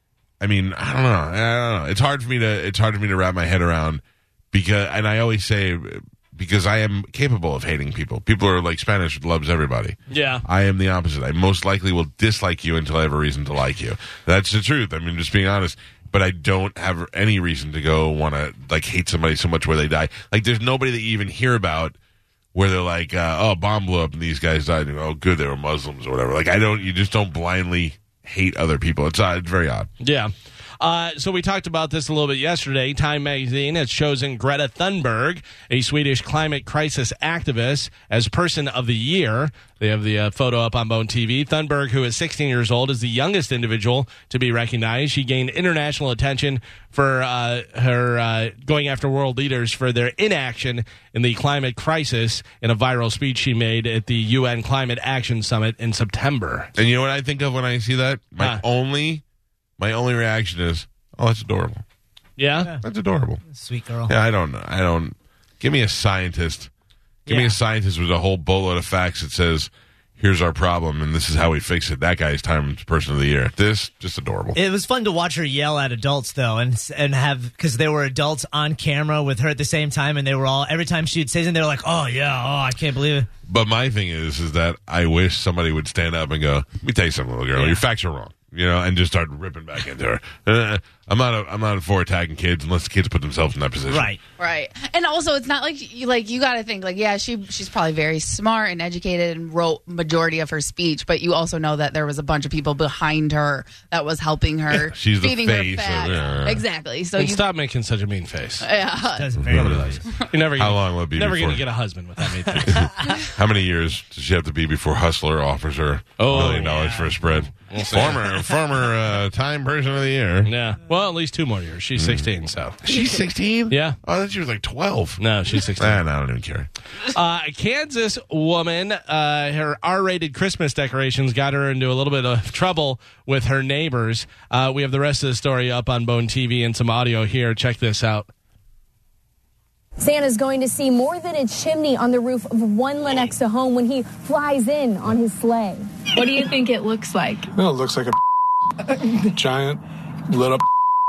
I mean I don't know I don't know it's hard for me to it's hard for me to wrap my head around because and I always say because I am capable of hating people. People are like Spanish loves everybody. yeah, I am the opposite. I most likely will dislike you until I have a reason to like you. That's the truth. I mean, just being honest. But I don't have any reason to go want to like hate somebody so much where they die. Like, there's nobody that you even hear about where they're like, uh, "Oh, bomb blew up and these guys died." And, oh, good, they were Muslims or whatever. Like, I don't. You just don't blindly hate other people. It's uh, it's very odd. yeah. Uh, so we talked about this a little bit yesterday. Time magazine has chosen Greta Thunberg, a Swedish climate crisis activist, as Person of the Year. They have the uh, photo up on Bone TV. Thunberg, who is 16 years old, is the youngest individual to be recognized. She gained international attention for uh, her uh, going after world leaders for their inaction in the climate crisis in a viral speech she made at the UN Climate Action Summit in September. And you know what I think of when I see that? My Huh. only, my only reaction is, "Oh, that's adorable. Yeah? That's adorable." Sweet girl. Yeah, I don't know. I don't. Give me a scientist. Give me Yeah. a scientist with a whole boatload of facts that says, "Here's our problem, and this is how we fix it." That guy's time person of the year. This just adorable. It was fun to watch her yell at adults though, and and have because they were adults on camera with her at the same time, and they were all every time she'd say something, they were like, "Oh yeah, oh I can't believe it." but my thing is, is that I wish somebody would stand up and go, "Let me tell you something, little girl. Your facts are wrong." You know, and just start ripping back into her. Uh, I'm not. A, I'm not for attacking kids unless the kids put themselves in that position. Right? Right. And also it's not like you like you got to think like yeah, she she's probably very smart and educated and wrote majority of her speech, but you also know that there was a bunch of people behind her that was helping her she's the feeding face her of- facts. yeah. Exactly. So And you stop making such a mean face. That's very You're never gonna, How long will it be Never before- gonna get a husband with that mean face. How many years does she have to be before Hustler offers her a Oh, million dollars for a spread? former former uh, time person of the year. Mm. yeah. Well, at least two more years. She's 16, so She's 16? Yeah. Oh, I thought she was like 12. no, she's 16. Nah, nah, I don't even care. Uh, a Kansas woman, uh, her R-rated Christmas decorations got her into a little bit of trouble with her neighbors. Uh, we have the rest of the story up on Bone TV and some audio here. Check this out. Santa's going to see more than a chimney on the roof of one Lenexa home when he flies in on his sleigh. What do you think it looks like? No, it looks like a giant lit up.